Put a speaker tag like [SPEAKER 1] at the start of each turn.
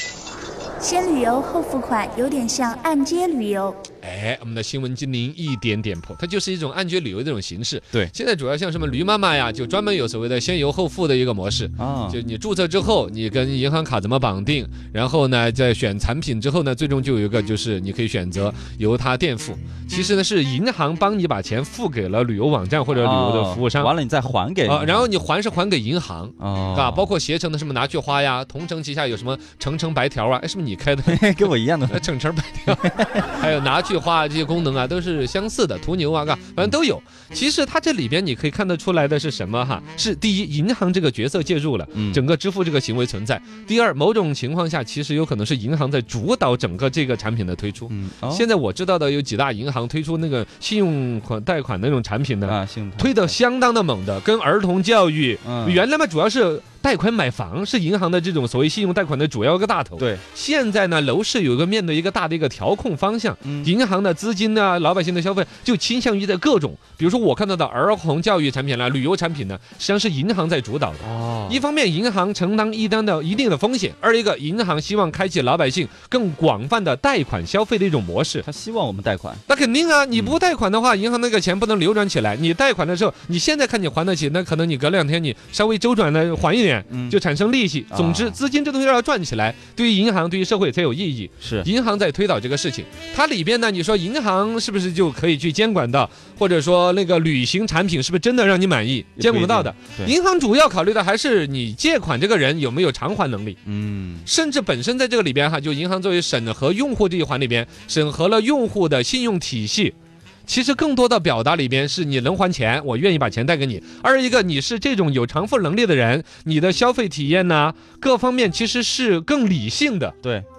[SPEAKER 1] 先旅游后付款有点像按揭旅游，
[SPEAKER 2] 哎，我们的新闻精灵一点点破，它就是一种按揭旅游的这种形式。
[SPEAKER 3] 对
[SPEAKER 2] 现在主要像什么驴妈妈呀，就专门有所谓的先游后付的一个模式。
[SPEAKER 3] 啊，
[SPEAKER 2] 就你注册之后，你跟银行卡怎么绑定，然后呢，在选产品之后呢，最终就有一个就是你可以选择由它垫付。其实呢，是银行帮你把钱付给了旅游网站或者旅游的服务商
[SPEAKER 3] 哦。完了你再还给
[SPEAKER 2] 啊，然
[SPEAKER 3] 后
[SPEAKER 2] 后你还是还给银行。
[SPEAKER 4] 哦
[SPEAKER 2] 啊，包括携程的什么拿去花呀，同城旗下有什么橙橙白条啊？哎，是不是你开的？
[SPEAKER 3] 跟我一样的
[SPEAKER 2] 呃，橙橙白条， 还有拿去花啊这些功能啊，都是相似的。途牛啊，嘎，反正都有。其实它这里边你可以看得出来的是什么哈？是第一，银行这个角色介入了
[SPEAKER 3] 嗯，
[SPEAKER 2] 整个支付这个行为存在；第二，某种情况下其实有可能是银行在主导整个这个产品的推出。
[SPEAKER 3] 嗯，哦
[SPEAKER 2] 现在我知道的有几大银行推出那个信用款贷款那种产品呢，
[SPEAKER 3] 啊，信用卡
[SPEAKER 2] 推的相当的猛的，跟儿童教育。
[SPEAKER 3] 嗯
[SPEAKER 2] 原来嘛，主要是贷款买房是银行的这种所谓信用贷款的主要一个大头。，
[SPEAKER 3] 对，
[SPEAKER 2] 现在呢，楼市有一个面对一个大的一个调控方向，
[SPEAKER 3] 嗯
[SPEAKER 2] 银行的资金呢，老百姓的消费就倾向于在各种，比如说我看到的儿童教育产品啦、旅游产品呢，实际上是银行在主导的。
[SPEAKER 3] 哦
[SPEAKER 2] 一方面，银行承担一单的一定的风险；二一个，银行希望开启老百姓更广泛的贷款消费的一种模式。
[SPEAKER 3] 他希望我们贷款，
[SPEAKER 2] 那肯定啊，你不贷款的话，银行那个钱不能流转起来。你贷款的时候，你现在看你还得起，那可能你隔两天你稍微周转的还一点
[SPEAKER 3] 嗯，
[SPEAKER 2] 就产生利息。
[SPEAKER 3] 啊
[SPEAKER 2] 总之，资金这东西要转起来，对于银行、对于社会才有意义。
[SPEAKER 3] 是
[SPEAKER 2] 银行在推导这个事情，它里边呢，你说银行是不是就可以去监管到，或者说那个旅行产品是不是真的让你满意，监管得到的？，
[SPEAKER 3] 也不一定对，
[SPEAKER 2] 银行主要考虑的还是你借款这个人有没有偿还能力。
[SPEAKER 3] 嗯，
[SPEAKER 2] 甚至本身在这个里边哈，就银行作为审核用户这一环里边，审核了用户的信用体系。其实更多的表达里边是你能还钱，我愿意把钱贷给你；二一个你是这种有偿付能力的人，你的消费体验呐、各方面其实是更理性的。
[SPEAKER 4] 对